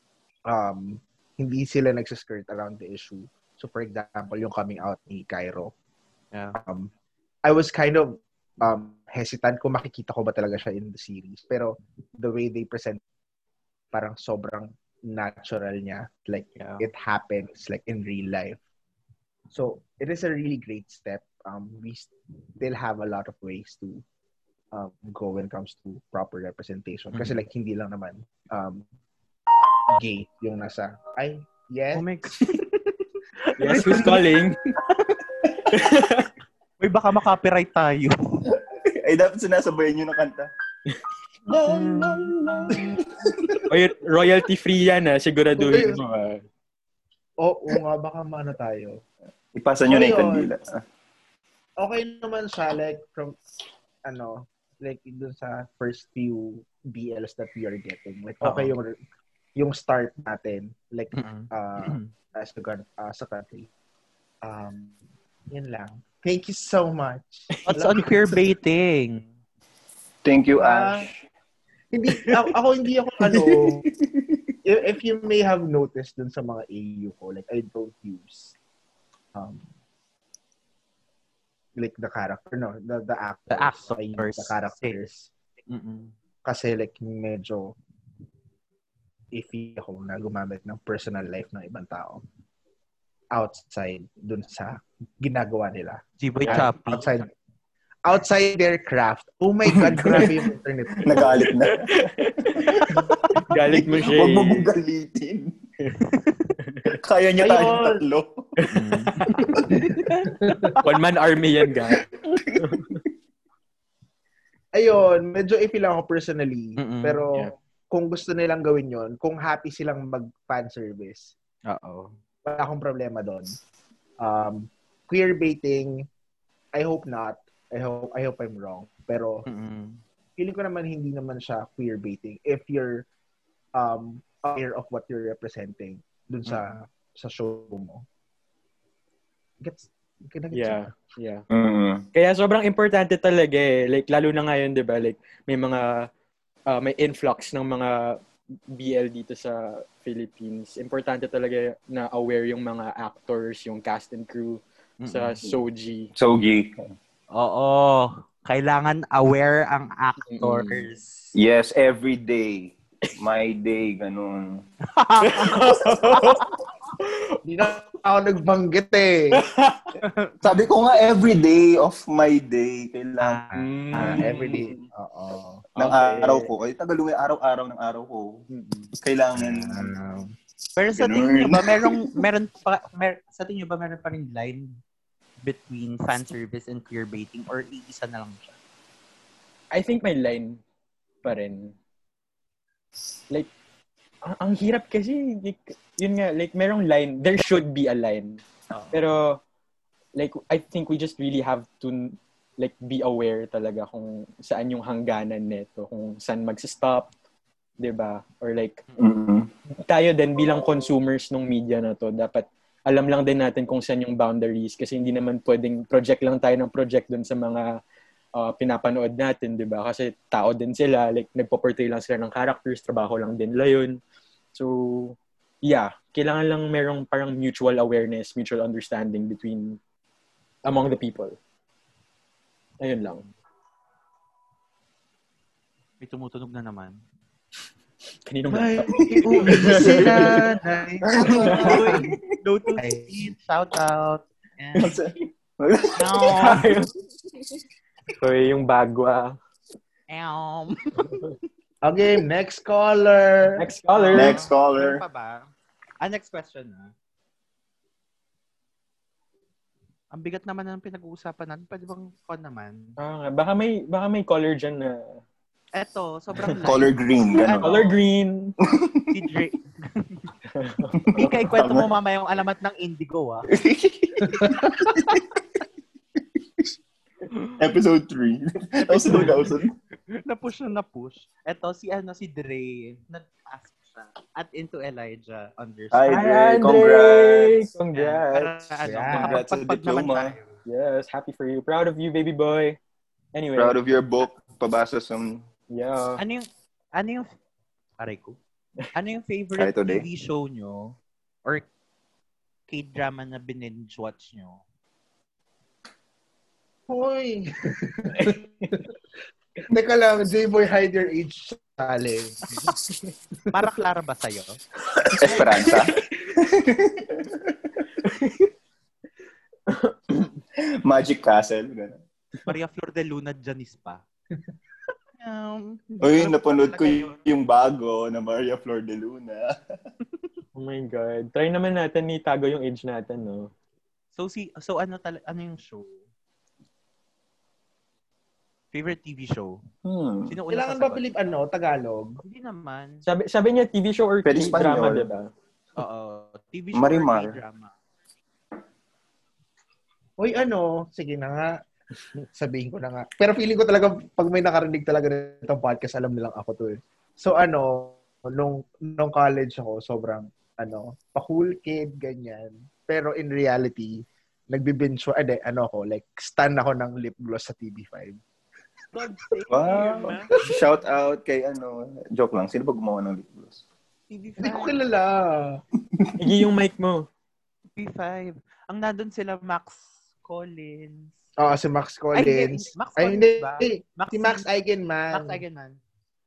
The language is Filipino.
Um, hindi sila nagsiskirt around the issue. So for example, yung coming out ni Cairo. Yeah. Um, I was kind of um, hesitant kung makikita ko ba talaga siya in the series. Pero the way they present, parang sobrang natural niya. Like, Yeah. it happens like in real life. So it is a really great step. Um, we still have a lot of ways to um, go when it comes to proper representation. Kasi like hindi lang naman um, gay yung nasa ay yes Oh my God. Yes, who's calling? Uy, baka makapiright tayo. Ay, dapat sinasabayan nyo na kanta. O yun, royalty free yan ah. Siguraduhin mo ah. oo nga baka maano tayo. Ipasa nyo na yung Ayun. kandila. Ah, Okay naman siya like from ano like dun sa first few BLs that we are getting. Like okay yung yung start natin like Mm-mm. uh, as the gun uh, sa country. Um, yun lang. Thank you so much. Thoughts on queer baiting? Thank you, Ah. Ash. hindi ako, ako hindi ako ano if, if you may have noticed dun sa mga AU ko, like I don't use um like the character no, the the actors. The actors. I use the characters Mm-mm. kasi like medyo iffy ako na gumamit ng personal life ng ibang tao outside dun sa ginagawa nila. G-Boy Yeah. Choppy. outside outside their craft. Oh my God, grabe yung internet. Nagalit na. Galit mo siya Huwag mo eh. mong galitin. Kaya niya tayong Ayun. tatlo. Mm. One man army yan, guys. Ayun, medyo iffy lang ako personally. Mm-mm, pero yeah. kung gusto nilang gawin yon kung happy silang mag-fan service, Oo. wala akong problema doon. Um, queer baiting, I hope not. I hope I hope I'm wrong. Pero Mm-mm. feeling ko naman hindi naman siya queer baiting if you're um aware of what you're representing dun sa sa show mo. Gets? gets- Yeah. Yeah. Mm. Kaya sobrang importante talaga eh. Like, lalo na ngayon, di ba? Like, may mga, ah, may influx ng mga BL dito sa Philippines. Importante talaga na aware yung mga actors, yung cast and crew sa Soji. Sogi. Oo. Kailangan aware ang actors. Yes, every day. My day, ganun. Hindi na ako nagbanggit eh. Sabi ko nga, every day of my day, kailangan Ah, Ah, everyday. Oo. ng Okay. araw ko. Ay, Tagalog yung araw-araw ng araw ko. Kailangan. Um, Pero sa Ganun. tingin nyo ba, merong, meron pa, mer, sa tingin nyo ba, meron pa rin line between fan service and queerbaiting or iisa na lang siya? I think may line pa rin. Like, ang, ang hirap kasi, like, yun nga, like, merong line. There should be a line. Pero, like, I think we just really have to, like, be aware talaga kung saan yung hangganan nito, kung saan mag-stop, 'di ba Or like, Mm-mm. tayo din bilang consumers ng media na to, dapat alam lang din natin kung saan yung boundaries kasi hindi naman pwedeng project lang tayo ng project dun sa mga uh, pinapanood natin, di ba? Kasi tao din sila, like nagpo-portray lang sila ng characters, trabaho lang din nila yun. So, yeah, kailangan lang merong parang mutual awareness, mutual understanding between among the people. Ayun lang. May tumutunog na naman. Kanino man. Go to Ay. sleep. Shout out. And Ow. Hoy, yung ah. bagwa. Elm. okay, next caller. Next caller. Next caller. Meron pa ba? Ah, next question na. Ang bigat naman ng pinag-uusapan natin. Pwede bang fun naman? Ah, nga. baka may baka may color dyan na Eto, sobrang light. Color green. Ganun. color green. Si Drake. Ika, ikwento mo mamaya yung alamat ng Indigo, ah. Episode 3. Tapos na na-push na na-push. Eto, si ano, si Dre. Nag-ask siya. At into Elijah Hi, underscore. Dre. Andre! Congrats. Para, Congrats. ano, Ah, Congrats. makapagpagpag naman Diploma. tayo. Yes, happy for you. Proud of you, baby boy. Anyway, Proud of your book. Pabasa sa... yeah. Ano yung, ano yung, aray ko, ano yung Aray favorite today. TV show nyo or k-drama na binbinge watch nyo? Hoy! Teka lang, J-Boy, hide your age challenge. Para Clara ba sa'yo? Esperanza. Magic Castle. Ganun. Maria Flor de Luna Janice pa. Um, Uy, ano napanood pa ko talaga yun? yung bago na Maria Flor de Luna. Oh my God. Try naman natin ni Tago yung age natin, no? So, si, so ano, tal- ano yung show? Favorite TV show? Hmm. Sino una Kailangan ba, sasagot? Philip, ano, Tagalog? Hindi naman. Sabi, sabi niya TV show or Pwede drama, diba? Espanyol. di ba? Oo. TV show Marimar. or drama? Uy, ano, sige na nga. Sabihin ko na nga. Pero feeling ko talaga, pag may nakarinig talaga nitong podcast, alam nilang ako to eh. So ano, nung, nung college ako, sobrang, ano, pa-cool kid, ganyan. Pero in reality, nagbibinge, ay, di, ano ako, like, stan ako ng lip gloss sa TV5. God save Wow. you, ma. Shout out kay ano. Joke lang. Sino ba gumawa ng lip gloss? TV5. Hindi ko kilala. Igi yung mic mo. TV5. Ang nandun sila, Max Collins. Oo, si Max Collins. Max Ay, Collins hindi. ba? Si Max Eigenman. Max Eigenman.